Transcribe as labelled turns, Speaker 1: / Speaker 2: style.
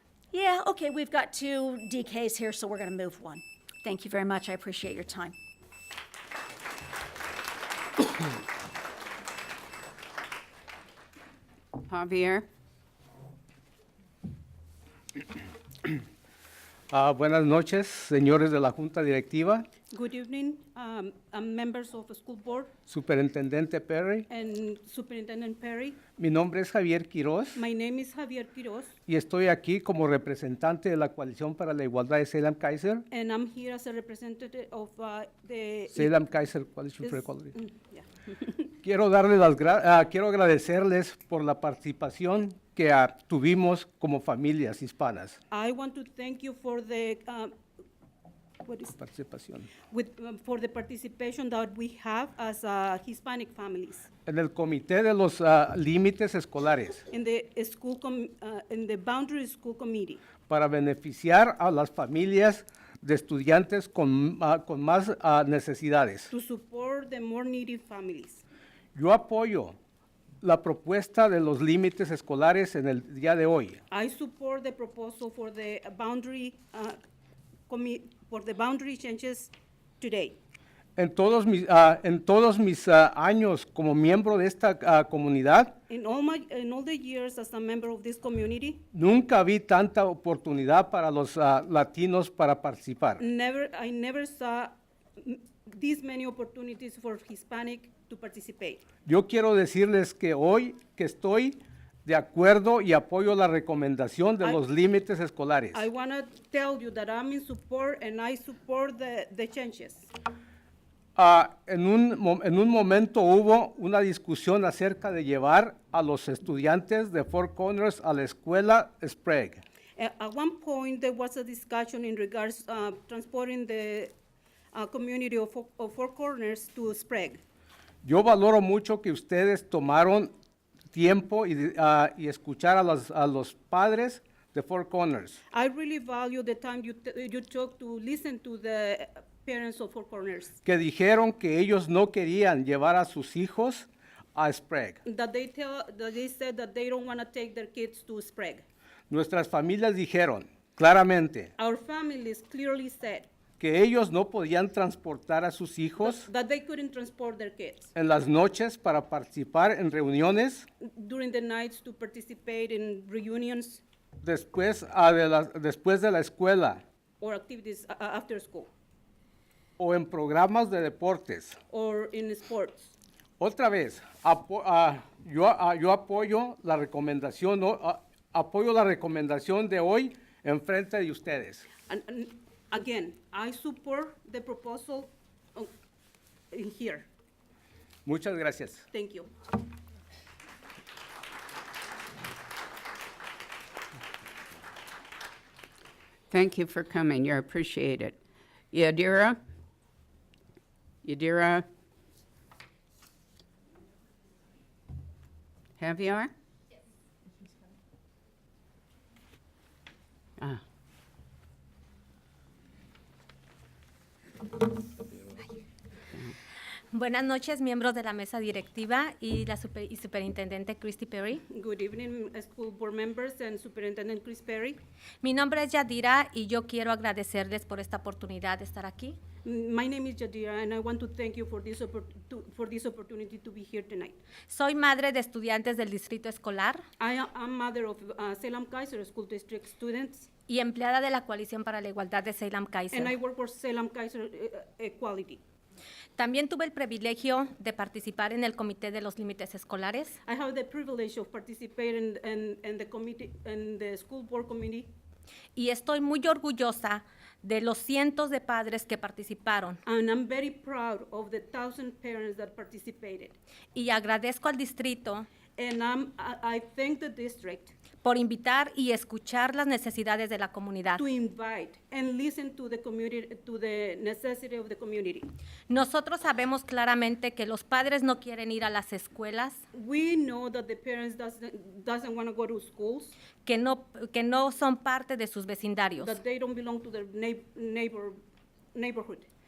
Speaker 1: yeah, okay, we've got two DKs here, so we're going to move one. Thank you very much. I appreciate your time.
Speaker 2: Javier?
Speaker 3: Ah, buenas noches, señores de la Junta Directiva,
Speaker 4: Good evening, um, um, members of the school board
Speaker 3: Superintendente Perry.
Speaker 4: and Superintendent Perry.
Speaker 3: Mi nombre es Javier Quiroz
Speaker 4: My name is Javier Quiroz,
Speaker 3: y estoy aquí como representante de la Coalición para la Igualdad de Salem Kaiser,
Speaker 4: and I'm here as a representative of uh, the.
Speaker 3: Salem Kaiser Coalition for
Speaker 4: Is-
Speaker 3: Equality.
Speaker 4: Mm, yeah.
Speaker 3: Quiero, darles las gra- ah, quiero agradecerles por la participación que ah, tuvimos como familias hispanas.
Speaker 4: I want to thank you for the, um, what is,
Speaker 3: Participación.
Speaker 4: with, um, for the participation that we have as uh, Hispanic families
Speaker 3: En el Comité de los ah, Límites Escolares
Speaker 4: in the uh, school, com- uh, in the boundary school committee
Speaker 3: para beneficiar a las familias de estudiantes con, ah, con más ah, necesidades.
Speaker 4: to support the more needy families.
Speaker 3: Yo apoyo la propuesta de los límites escolares en el día de hoy.
Speaker 4: I support the proposal for the boundary, uh, commi, for the boundary changes today.
Speaker 3: En todos mis, ah, en todos mis ah, años como miembro de esta ah, comunidad,
Speaker 4: In all my, in all the years as a member of this community,
Speaker 3: nunca vi tanta oportunidad para los ah, latinos para participar.
Speaker 4: never, I never saw mm, these many opportunities for Hispanic to participate.
Speaker 3: Yo quiero decirles que hoy que estoy de acuerdo y apoyo la recomendación de
Speaker 4: I-
Speaker 3: los límites escolares.
Speaker 4: I want to tell you that I'm in support and I support the, the changes.
Speaker 3: Ah, en, un, mo- en un momento hubo una discusión acerca de llevar a los estudiantes de Four Corners a la escuela Sprague.
Speaker 4: At, Uh, at one point, there was a discussion in regards, uh, transporting the, uh, community of, Four- of Four Corners to Sprague.
Speaker 3: Yo valoro mucho que ustedes tomaron tiempo y, ah, y escuchar a los, a los padres de Four Corners.
Speaker 4: I really value the time you, t- you took to listen to the parents of Four Corners,
Speaker 3: que dijeron que ellos no querían llevar a sus hijos a Sprague.
Speaker 4: that they tell, that they said that they don't want to take their kids to Sprague.
Speaker 3: Nuestras familias dijeron claramente
Speaker 4: Our families clearly said
Speaker 3: que ellos no podían transportar a sus hijos
Speaker 4: that they couldn't transport their kids
Speaker 3: en las noches para participar en reuniones
Speaker 4: during the nights to participate in reunions
Speaker 3: después, ah, de la, después de la escuela
Speaker 4: or activities uh, after school
Speaker 3: o en programas de deportes.
Speaker 4: or in sports.
Speaker 3: Otra vez, apo- ah, yo, ah, yo apoyo la recomendación, ¿no? Ah, apoyo la recomendación de hoy en frente de ustedes.
Speaker 4: And, and again, I support the proposal uh, in here.
Speaker 3: Muchas gracias.
Speaker 4: Thank you.
Speaker 2: Thank you for coming. You're appreciated. Yadira? Yadira? Javier? Ah,
Speaker 5: Buenas noches, miembros de la mesa directiva y la super- y superintendente Christy Perry.
Speaker 4: Good evening, uh, school board members and Superintendent Chris Perry.
Speaker 5: Mi nombre es Yadira y yo quiero agradecerles por esta oportunidad de estar aquí.
Speaker 4: Mm, My name is Jadira, and I want to thank you for this, oppor- to- for this opportunity to be here tonight.
Speaker 5: Soy madre de estudiantes del distrito escolar
Speaker 4: I am I'm mother of uh, Salem Kaiser School District students,
Speaker 5: y empleada de la Coalición para la Igualdad de Salem
Speaker 4: and I
Speaker 5: Kaiser.
Speaker 4: work for Salem Kaiser uh, uh, Equality.
Speaker 5: También tuve el privilegio de participar en el Comité de los Límites Escolares
Speaker 4: I have the privilege of participating in, in, in the committee, in the school board committee.
Speaker 5: y estoy muy orgullosa de los cientos de padres que participaron
Speaker 4: And I'm very proud of the thousand parents that participated.
Speaker 5: y agradezco al distrito
Speaker 4: And I'm, I, I thank the district
Speaker 5: por invitar y escuchar las necesidades de la comunidad.
Speaker 4: to invite and listen to the community, to the necessity of the community.
Speaker 5: Nosotros sabemos claramente que los padres no quieren ir a las escuelas,
Speaker 4: We know that the parents doesn't, doesn't want to go to schools,
Speaker 5: que no, que no son parte de sus vecindarios.
Speaker 4: that they don't belong to their neigh- neighbor, neighborhood.